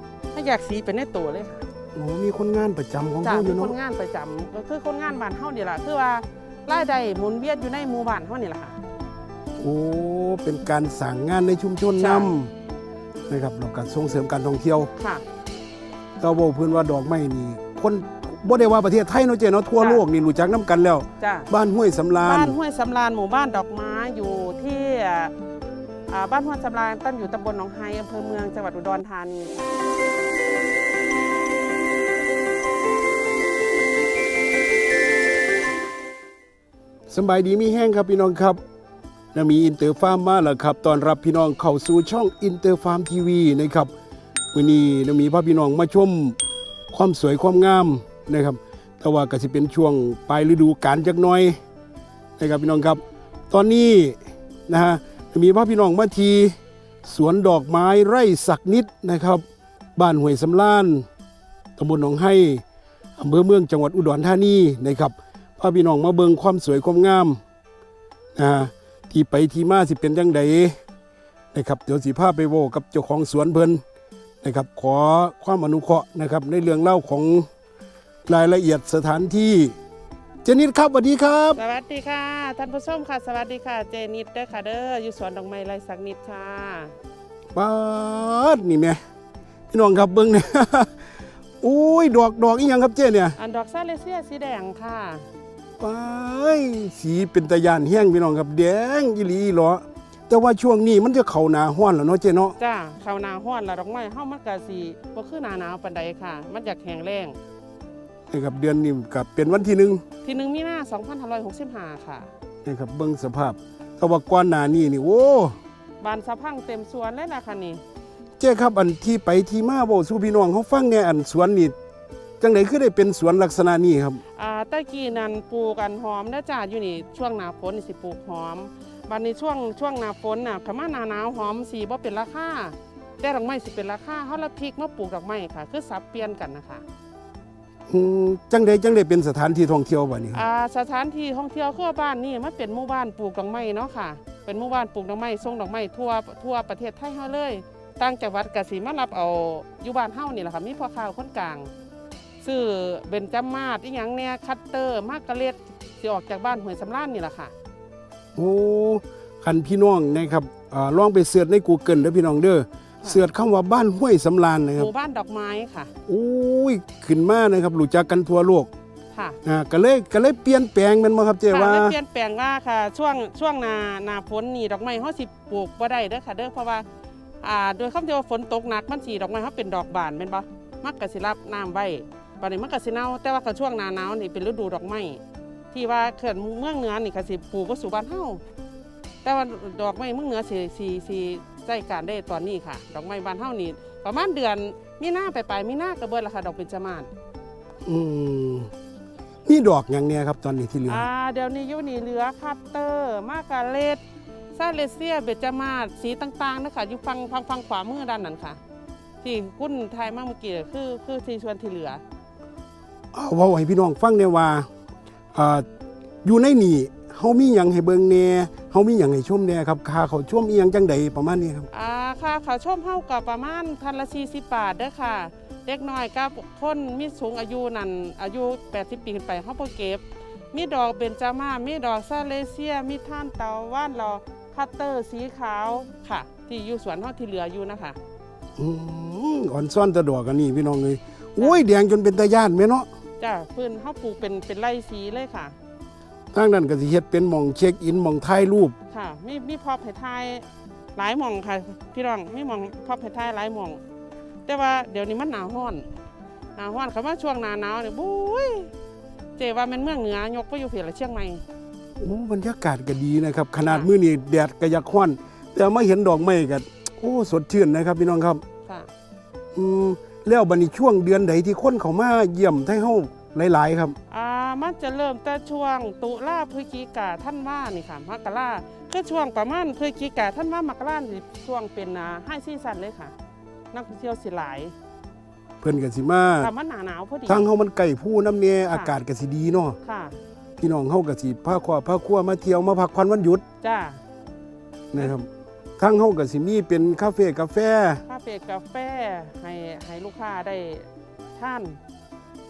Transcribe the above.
เขาแยกสีเป็นในตัวเลยค่ะโอ้มีคนงานประจำของจ้าเขาอเป็ยู่นคเนาะนงานประจำก็คือคนงานบ้านเฮานี่แหละคือว่ารายได้หมุนเวียนอยู่ในหมู่บ้านเฮานี่แหละค่ะ โอ้เป็นการสั่งงานในชุมชนใช่นำนะครับแล้วก็ส่งเสริมการท่องเที่ยวค่ะ ก็บอกเพื่อนว่าดอกไม้นี่คน บ่ได้ว่าประเทศไทยเนาะเจ้เนาะทั่วจ้ะโลกนี่รู้จักน้ำกันแล้ว จ้าบ้านห้วยสำราญบ้านห้วยสำราญหมู่บ้านดอกไม้อยู่ที่อ่าบ้านห้วยสำราญตั้งอยู่ตำบลหนองไฮอำเภอเมืองจังหวัดอุดรธานีค่ะสำบายดีมีแห้งครับพี่น้องครับนามีอินเตอร์ฟาร์มมาแล้วครับตอนรับพี่น้องเข้าสู่ช่องอินเตอร์ฟาร์มทีวีนะครับวันนี้นามีพาพี่น้องมาชมความสวยความงาม นะครับ แต่ว่าก็สิเป็นช่วงปลายฤดูกาลจักน่อยนะครับพี่น้องครับ ตอนนี้นะฮะมีพาพี่น้องมาทีสวนดอกไม้ไร่สักนิดนะครับ บ้านห้วยสำล้านตำบลหนองไห้อำเภอเมืองจังหวัดอุดรธานีนะครับพาพี่น้องมาเบิ่งความสวยความงามนะฮะที่ไปที่มาสิเป็นจังใดนะครับเดี๋ยวสิพาไปโวกับเจ้าของสวนเพิ่นนะครับ ขอความอนุเคราะห์นะครับในเรื่องเล่าของ รายละเอียดสถานที่เจนิดครับสวัสดีครับ สวัสดีค่ะ ท่านผู้ชมค่ะ สวัสดีค่ะ เจนิดเด้อค่ะเด้ออยู่สวนดอกไม้ไรสักนิดค่ะปาดนี่แม่พี่น้องครับเบิ่งเนี่ย อุ้ยดอกดอกอีหยังครับเจ้เนี่ยอันดอกซาเลเซียสีแดงค่ะปายสีเป็นตะยานแห้งพี่น้องครับแดงอีหลีอีหลอแต่ว่าช่วงนี้มันจะเข้าหนาห้อนแล้วเนาะเจ้เนาะจ้าข้าวหนาห้อนและดอกไม้เฮามันก็สิบ่คือหนาหนาวปานใดค่ะ มันอยากแห้งแรง นะครับเดือนนี้กับเป็นวันที่หนึ่งที่หนึ่งมีนา2565 ค่ะนะครับเบิ่งสภาพแต่ว่าก่อนหน้านี้นี่โอ้บานสะพรังเต็มสวนเลยล่ะค่ะนี่เจ้ครับอันที่ไปที่มาเว้าสู่พี่น้องเขาฟังเนี่ยอันสวนนี่จังไดคือได้เป็นสวนลักษณะนี้ครับอ่าตะกี้นั่นปลูกกันหอมนะจ้าอยู่นี่ช่วงหน้าฝนนี่สิปลูกหอมบัดนี้ช่วงช่วงหน้าฝนน่ะคำว่าหน้าหนาวหอมสีบ่เป็นราคาแต่ดอกไม้สิเป็นราคาเฮาละพริกมาปลูกดอกไม้ค่ะ คือสับเปลี่ยนกันนะคะอืม จังไดจังได้เป็นสถานที่ท่องเที่ยวบัดนี้ครับอ่าสถานที่ท่องเที่ยวคือบ้านนี่มันเป็นหมู่บ้านปลูกดอกไม้เนาะค่ะ เป็นหมู่บ้านปลูกดอกไม้ส่งดอกไม้ทั่วทั่วประเทศไทยเฮาเลยต่างจังหวัดก็สิมารับเอาอยู่บ้านเฮานี่แหละค่ะมีพ่อค้าคนกลางซื้อเบญจมาศอีหยังเนี่ยคัตเตอร์มากกะเล็ดสิออกจากบ้านห้วยสำรานนี่แหละค่ะ โอ้คันพี่น้องนะครับอ่าลองไปเสิร์ชใน Google เด้อพี่น้องเด้อ เสิร์ชคำว่าบ้านห้วยสำราญนะหครับมู่บ้านดอกไม้ค่ะโอ้ยขึ้นมานะครับรู้จักกันทั่วโลกค่ะอ่าก็เลยก็เลยเปลี่ยนแปลงแมันบ่ครับเจ้ค่ะว่า แล้วเปลี่ยนแปลงว่าค่ะช่วงช่วงหนาหนาฝนนี่ดอกไม้เฮาสิปลูกบ่ได้เด้อค่ะเด้อเพราะว่าอ่าโดยคำที่ว่าฝนตกหนักมันสิดอกไม้เฮาเป็นดอกบานแม่นบ่มันก็สิรับน้ำไว้บัดนี้มันก็สิเน่าแต่ว่าก็ช่วงหน้าหนาวนี่เป็นฤดูดอกไม้ที่ว่าเขื่อนเมืองเหนือนี่ก็สิปลูกบ่สู่บ้านเฮาแต่ว่าดอกไม้เมืองเหนือสิสิสิ ใช้การได้ตอนนี้ค่ะ ดอกไม้บ้านเฮานี่ประมาณเดือนมีนาไปลายๆมีนาก็เบิดแล้วค่ะดอกเบญจมาศอืมนี่ดอกอย่างเนี้ยครับตอนนี้ที่เหลือออ่าเดี๋ยวนี้อยูนี่เหลือคัตเตอร์ มากาเลตซาเลเซียเบจามาศสีต่างๆนะคะอยู่ฟังฟังฟังขวามือด้านนั้นค่ะ ที่คุณไทยมากเมื่อกี้คือคือที่ส่วนที่เหลือเอาเว้าให้พี่น้องฟังแน่ว่าอ่าอยู่ในนี่ เฮามีหยังให้เบิ่งแหน่เฮามีหยังให้ชมแหน่ครับค่าเขาชมอีหยังจังใดประมาณนี้ครับ อ่าค่ะเขาชมเฮากับประมาณพันละ40บาทเด้อค่ะ เด็กน้อยกับคนมีสูงอายุนั่นอายุ 80 ปีขึ้นไปเฮาบ่เก็บ มีดอกเบญจมาศมีดอกซาเลเซีย มีท่านเตาว่านรอคัตเตอร์สีขาวค่ะ ที่อยู่สวนเฮาที่เหลืออยู่นะคะ อืมอ่อนซ่อนแตะดอกกันนี่พี่น้องเอ้ยโอ้ยแดงจนเป็นตาย่านแม่เนาะจ้าพื้นเฮาปลูกเป็นเป็นไร่สีเลยค่ะ ทางนั้นก็สิเฮ็ดเป็นหม่องเช็คอินหม่องถ่ายรูป ค่ะ มีมีพอเพทายหลายหม่องค่ะ พี่รองมีหม่องพอเพทายหลายหม่อง แต่ว่าเดี๋ยวนี้มันหนาวร้อน หนาวร้อนคำว่าช่วงหนาหนาวเนี่ยบุ้ยเจว่ามันเมืองเหนือยกไปอยู่เพียละเชียงใหม่โอ้บรรยากาศก็ดีนะครับ ขนาดค่ะมื้อนี้แดดก็อยากร้อน แต่มาเห็นดอกไม้ก็โอ้สดชื่นนะครับพี่น้องครับค่ะอืมแล้วบัดนี้ช่วงเดือนใดที่คนเขามาเยี่ยมไทเฮาหลาย ๆ ครับ อ่า มันจะเริ่มแต่ช่วงตุลาพฤศจิกาท่านว่านี่ค่ะมกราคือช่วงประมาณพฤศจิกาท่านว่ามกราสิช่วงเป็นอ่าไฮซีซั่นเลยค่ะ นักท่องเที่ยวสิหลาย เพิ่นก็สิมาแต่มันหนาหนาวพอดีทางเฮามันใกล้ผู้น้ำแน่ค่ะอากาศก็สิดีเนาะค่ะพี่น้องเฮาก็สิพาครอบพาครัวมาเที่ยวมาพักผ่อนวันหยุดจ้านะครับทั้งเฮาก็สิมีเป็นคาเฟ่กาแฟ คาเฟ่กาแฟให้ให้ลูกค้าได้ท่าน